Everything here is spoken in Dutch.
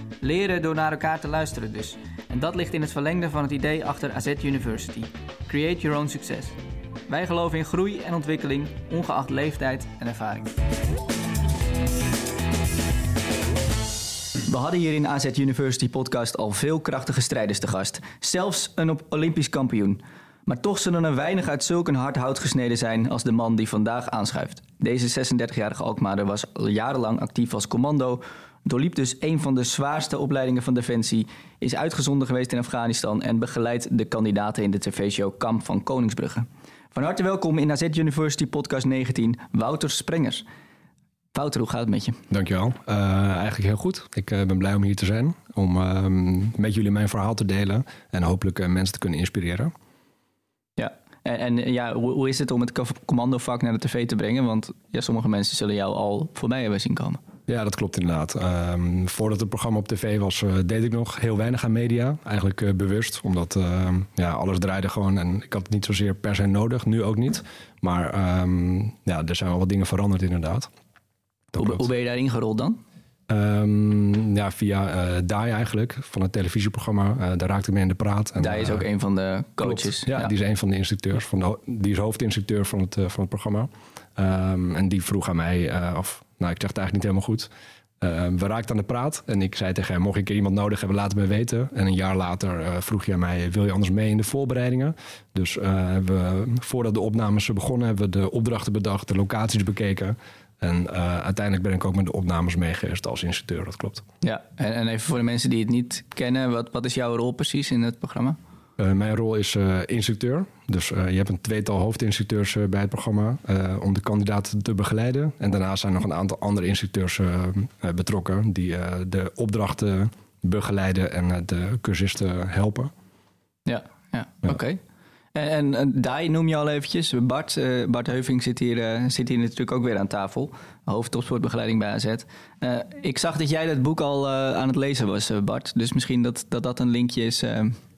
Leren door naar elkaar te luisteren dus. En dat ligt in het verlengde van het idee achter AZ University. Create your own success. Wij geloven in groei en ontwikkeling, ongeacht leeftijd en ervaring. We hadden hier in AZ University podcast al veel krachtige strijders te gast. Zelfs een Olympisch kampioen. Maar toch zullen er weinig uit zulk een hard hout gesneden zijn als de man die vandaag aanschuift. Deze 36-jarige Alkmaarder was al jarenlang actief als commando, doorliep dus een van de zwaarste opleidingen van Defensie, is uitgezonden geweest in Afghanistan en begeleidt de kandidaten in de tv-show Kamp van Koningsbrugge. Van harte welkom in AZ University Podcast 19, Wouter Sprengers. Wouter, hoe gaat het met je? Dankjewel. Uh, eigenlijk heel goed. Ik uh, ben blij om hier te zijn, om uh, met jullie mijn verhaal te delen en hopelijk eh, mensen te kunnen inspireren. Ja, en, en ja, hoe, hoe, is het om het commandovak naar de tv te brengen? Want ja, sommige mensen zullen jou al voorbij hebben zien komen. Ja, dat klopt inderdaad. Um, voordat het programma op tv was, uh, deed ik nog heel weinig aan media. Eigenlijk uh, bewust, omdat uh, ja, alles draaide gewoon en ik had het niet zozeer per se nodig. Nu ook niet. Maar um, ja, er zijn wel wat dingen veranderd inderdaad. Hoe, hoe, ben je daarin gerold dan? Um, ja, via uh, Dai eigenlijk, van het televisieprogramma. Uh, daar raakte ik mee in de praat. En, Dai is ook een van de coaches. Ja, ja, die is een van de instructeurs. Van de, die is hoofdinstructeur van het, van het programma. Um, en die vroeg aan mij, of nou, ik zeg het eigenlijk niet helemaal goed. Uh, we raakten aan de praat en ik zei tegen hem: Mocht ik iemand nodig hebben, laat het me weten. En een jaar later uh, vroeg hij mij: Wil je anders mee in de voorbereidingen? Dus uh, we, voordat de opnames begonnen, hebben we de opdrachten bedacht, de locaties bekeken. En uiteindelijk ben ik ook met de opnames meegeweest als instructeur, dat klopt. Ja, en, en even voor de mensen die het niet kennen, wat, wat is jouw rol precies in het programma? Uh, mijn rol is uh, instructeur. Dus uh, je hebt een tweetal hoofdinstructeurs bij het programma om de kandidaten te begeleiden. En daarnaast zijn nog een aantal andere instructeurs betrokken die de opdrachten begeleiden en de cursisten helpen. Ja, ja. oké. Okay. En, en, en Dai noem je al eventjes. Bart, Bart Heuving zit hier, zit hier natuurlijk ook weer aan tafel. Hoofd topsportbegeleiding bij AZ. ik zag dat jij dat boek al aan het lezen was, Bart. Dus misschien dat, dat dat een linkje is